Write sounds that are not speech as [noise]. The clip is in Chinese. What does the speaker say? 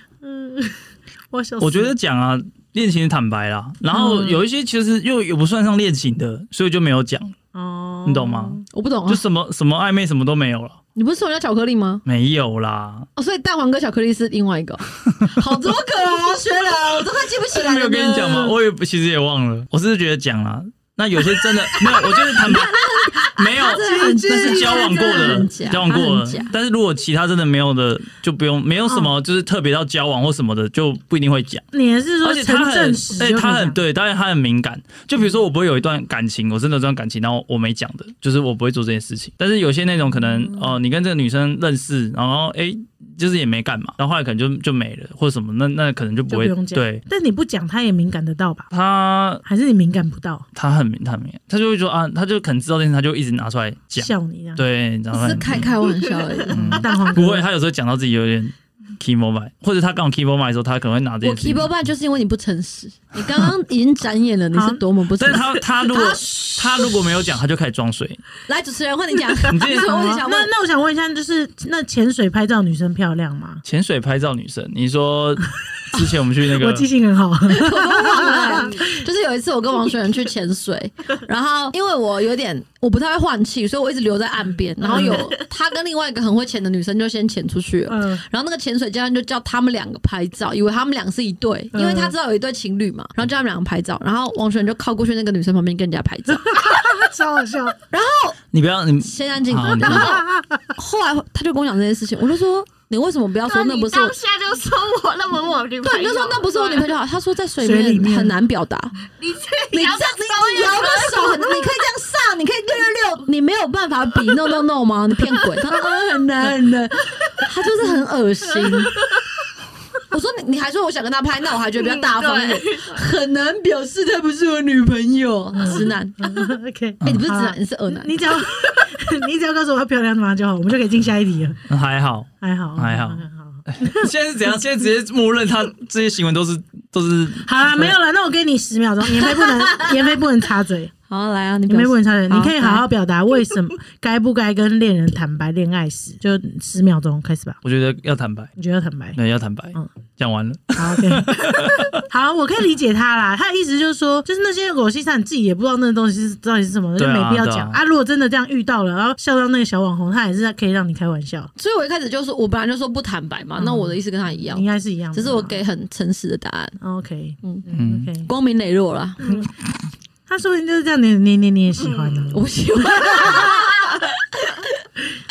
嗯我小我觉得讲啊，恋情坦白啦，然后嗯有一些其实又也不算上恋情的，所以就没有讲，哦，你懂？吗？我不懂啊就。什么什么暧昧什么都没有了，你不是送人家巧克力吗？没有啦，哦，所以蛋黄跟巧克力是另外一个，好多个啊，学人，我都快记不起来了。没有跟你讲吗？？我也其实也忘了，我只是觉得讲啦。那有些真的 [laughs] 没有，我就是 [laughs] 坦白，没有，真的那是交往过的很假，交往过他很的假。嗯但是如果其他真的没有的，就不用，没有什么就是特别到交往或什么的，就不一定会讲。你也是说而且陈他很正，实就哎、没讲，他很对，当然他很敏感。就比如说，我不会有一段感情，我真的有一段感情，然后我没讲的，就是我不会做这件事情。但是有些那种可能，哦、你跟这个女生认识，然后哎、就是也没干嘛，然后后来可能就就没了或者什么，那那可能就不就不会用讲。对，但你不讲，他也敏感得到吧？他。还是你敏感不到，他很敏，他很敏，他就会说啊，他就可能知道这件事，他就一直拿出来讲，笑你这样。啊对，然只后是开开玩笑而已。嗯蛋黄哥不会，他有时候讲到自己有点 key mobile，或者他刚好 key mobile 的时候，他可能会拿这我件事 keep 情 b a 就是因为你不诚实，你刚刚已经展演了，你是多么不诚但是实。他他如果他如果没有讲，他就开始装水。来，主持人换你讲， [laughs] 你这你什么问题想那问？那我想问一下，就是那潜水拍照女生漂亮吗？潜水拍照女生，你说之前我们去那我个，记性很好，我都忘了，就是有一次我跟王雪人去潜水，然后因为我有点我不太会换气，所以我一直留在岸边。然后有他跟另外一个很会潜的女生就先潜出去了， [laughs] 嗯，然后那个潜水教练就叫他们两个拍照，以为他们俩是一对，嗯因为他知道有一对情侣嘛，然后叫他们两个拍照，然后王璇就靠过去那个女生旁边跟人家拍照，超好笑。你不要你先安静。好你然后后来他就跟我讲这件事情，我就说你为什么不要说那不是我当？下就说我那不是我女朋友，对，你就说那不是我女朋友就好。他说在水里水里面面很难表达，你这你这样样你摇个手，很你可以这样上，你可以六六六，你没有办法比 no no no 吗？你骗鬼！他说嗯很难很难，他就是很恶心。我说你你还说我想跟他拍，那我还觉得比较大方一点，很难表示她不是我女朋友，直男。 [laughs] OK，哎、你不是直好啦男，你是恶男。你只要 [laughs] 你只要告诉我要漂亮的吗就好，我们就可以进下一题了。还好，还好，还好还好。现在是怎样？现在直接默认他这些行为都是都是好啦，没有了，那我给你十秒钟，妍飞不 [laughs] 能，妍飞不能插嘴，好，来啊，你妍表飞不示能插嘴，好你可以好好表达 [laughs] 为什么该不该跟恋人坦白恋爱史，就十秒钟开始吧。我觉得要坦白，你觉得坦白？对，要坦白嗯。讲完了，好，OK，好，我可以理解他啦。他的意思就是说，就是那些狗西上你自己也不知道那东西是到底是什么，就对啊没必要对啊讲啊如果真的这样遇到了，然后笑到那个小网红，他也是可以让你开玩笑，所以我一开始就说，我本来就说不坦白嘛，那我的意思跟他一样应，该是一样的。只是我给很诚实的答案， [laughs] OK，嗯嗯 OK，光明磊落啦，他说不定就是这样，你你你你也喜欢呢、啊我不喜欢。